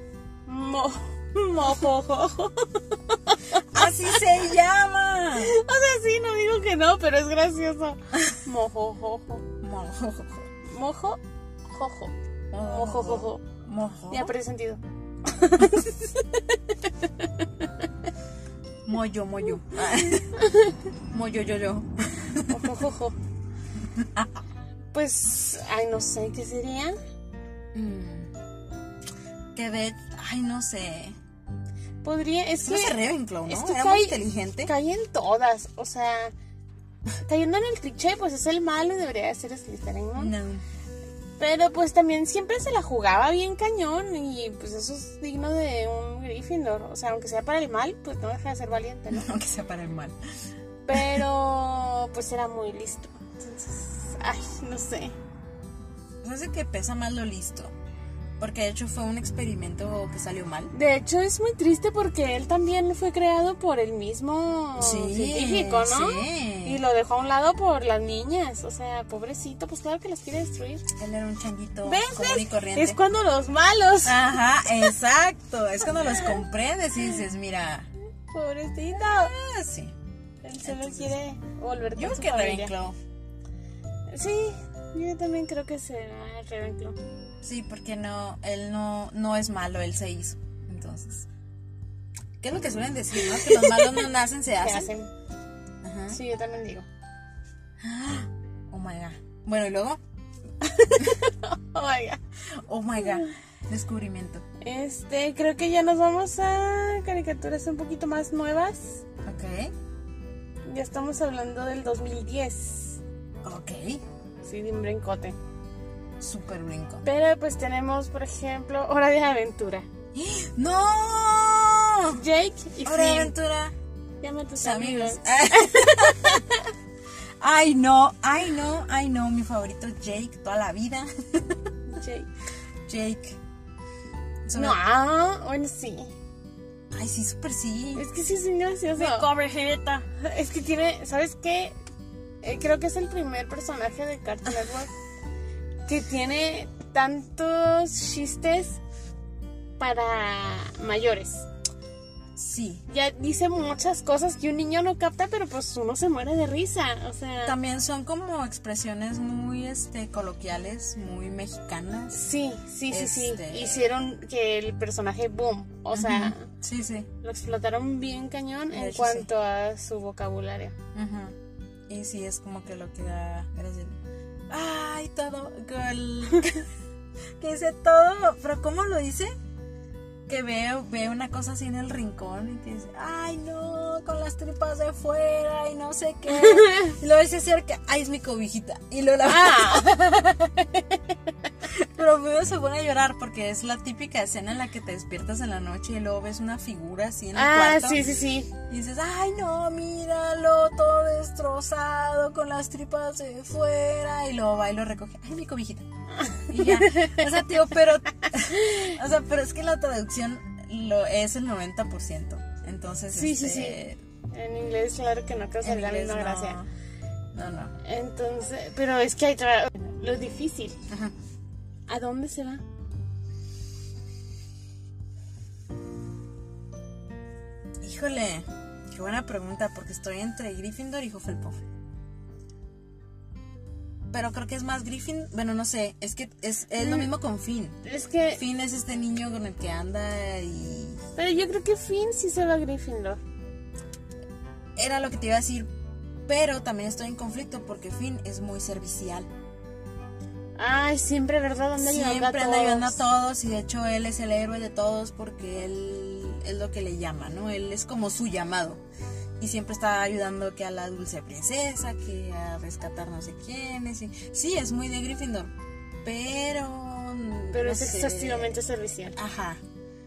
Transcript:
Mo... Mojojojo. O ¡Así se llama! sea, sí, no digo que no, pero es gracioso. Mojojojo. Mojojojo. Mojo. Jojo. Mojojojo. Mojo. Ya perdí sentido. Moyo, moyo. moyo, yo, yo. Ojo, ojo, ojo. Pues, ay, no sé qué sería. Mm. Que de... Ay, no sé. Podría, es Se me hace que Ravenclaw, ¿no? es que Era cae- muy inteligente. cae en todas, o sea, cayendo en el cliché, pues es el malo y debería de ser Slytherin, ¿no? No. Pero pues también siempre se la jugaba bien cañón y pues eso es digno de un Gryffindor, o sea, aunque sea para el mal, pues no deja de ser valiente, ¿no? Aunque sea para el mal. Pero pues era muy listo, entonces, ay, no sé. Se hace que pesa más lo listo. Porque de hecho fue un experimento que salió mal. De hecho es muy triste porque él también fue creado por el mismo Sí, científico, ¿no? sí. Y lo dejó a un lado por las niñas, o sea, pobrecito, pues claro que las quiere destruir. Él era un changuito ¿Ves? común y ¿Ves? corriente. Ah. Es cuando los malos. Ajá, exacto. Es cuando los comprendes y dices, mira, Pobrecito. ah, sí. Él solo Entonces, quiere volver Yo creo con su que familia. Ravenclaw. Sí, yo también creo que será Ravenclaw. Sí, porque no, él no, no es malo, él se hizo. Entonces. ¿Qué es lo que suelen decir, no? Que los malos no nacen, se ¿Qué hacen. ¿Ah? hacen? Ajá. Sí, yo también digo. Oh my god. Bueno, y luego, Oiga, oh my god. Descubrimiento. este, creo que ya nos vamos a caricaturas un poquito más nuevas. Ok. Ya estamos hablando del 2010. Ok. Sí, de un brincote. Super brinco. Pero pues tenemos, por ejemplo, Hora de Aventura. ¡No! Jake y Hora de Finn. aventura. Llama a tus Tus amigos. amigos. Ay, no, ay, no, ay, no. Mi favorito, Jake, toda la vida. Jake. Jake. Sobre- No, ah, bueno, sí. Ay, sí, súper sí. Es que sí es bien gracioso. cobrejeta. Es que tiene, ¿sabes qué? Eh, creo que es el primer personaje de Cartoon Ah. Network que tiene tantos chistes para mayores. Sí. Ya dice muchas cosas que un niño no capta, pero pues uno se muere de risa. O sea, También son como expresiones muy este, coloquiales, muy mexicanas. Sí, sí, sí, sí. Este- Hicieron que el personaje boom. O sea, Ujú. Sí, sí. lo explotaron bien cañón De en hecho, cuanto a su vocabulario. Ujú. Y sí, es como que lo que da gracia. Ay, todo. Que, el- que dice todo. Pero ¿cómo lo dice? Que veo, ve una cosa así en el rincón y que dice, ay no, con las tripas de fuera y no sé qué. Y luego dice cerca, ay es mi cobijita. Y luego la ¡Ah! Pero luego se pone a llorar porque es la típica escena en la que te despiertas en la noche y luego ves una figura así en el ah, cuarto. sí, sí, sí. Y dices, ay no, míralo, todo destrozado, con las tripas de fuera. Y luego va y lo recoge. Ay, mi cobijita. Y ya. O sea, tío, pero. O sea, pero es que la traducción lo es el 90%. Entonces, Sí, sí, este, En inglés, claro que no causa en la inglés misma no. gracia. No, no. Entonces, pero es que hay tra- lo difícil. Ajá. ¿A dónde se va? Híjole, qué buena pregunta, porque estoy entre Gryffindor y Hufflepuff. Pero creo que es más Griffin. Bueno, no sé, es que es, es lo Mm. mismo con Finn. Es que, Finn es este niño con el que anda y. pero yo creo que Finn sí se va a Gryffindor. Era lo que te iba a decir. Pero también estoy en conflicto porque Finn es muy servicial. Ay, siempre, ¿verdad? Anda ayudando a Siempre todos. anda ayudando a todos y de hecho él es el héroe de todos porque él es lo que le llama, ¿no? Él es como su llamado. Y siempre está ayudando que a la dulce princesa, que a rescatar no sé quiénes. y- Sí, es muy de Gryffindor, pero... Pero no es sé. excesivamente servicial. Ajá.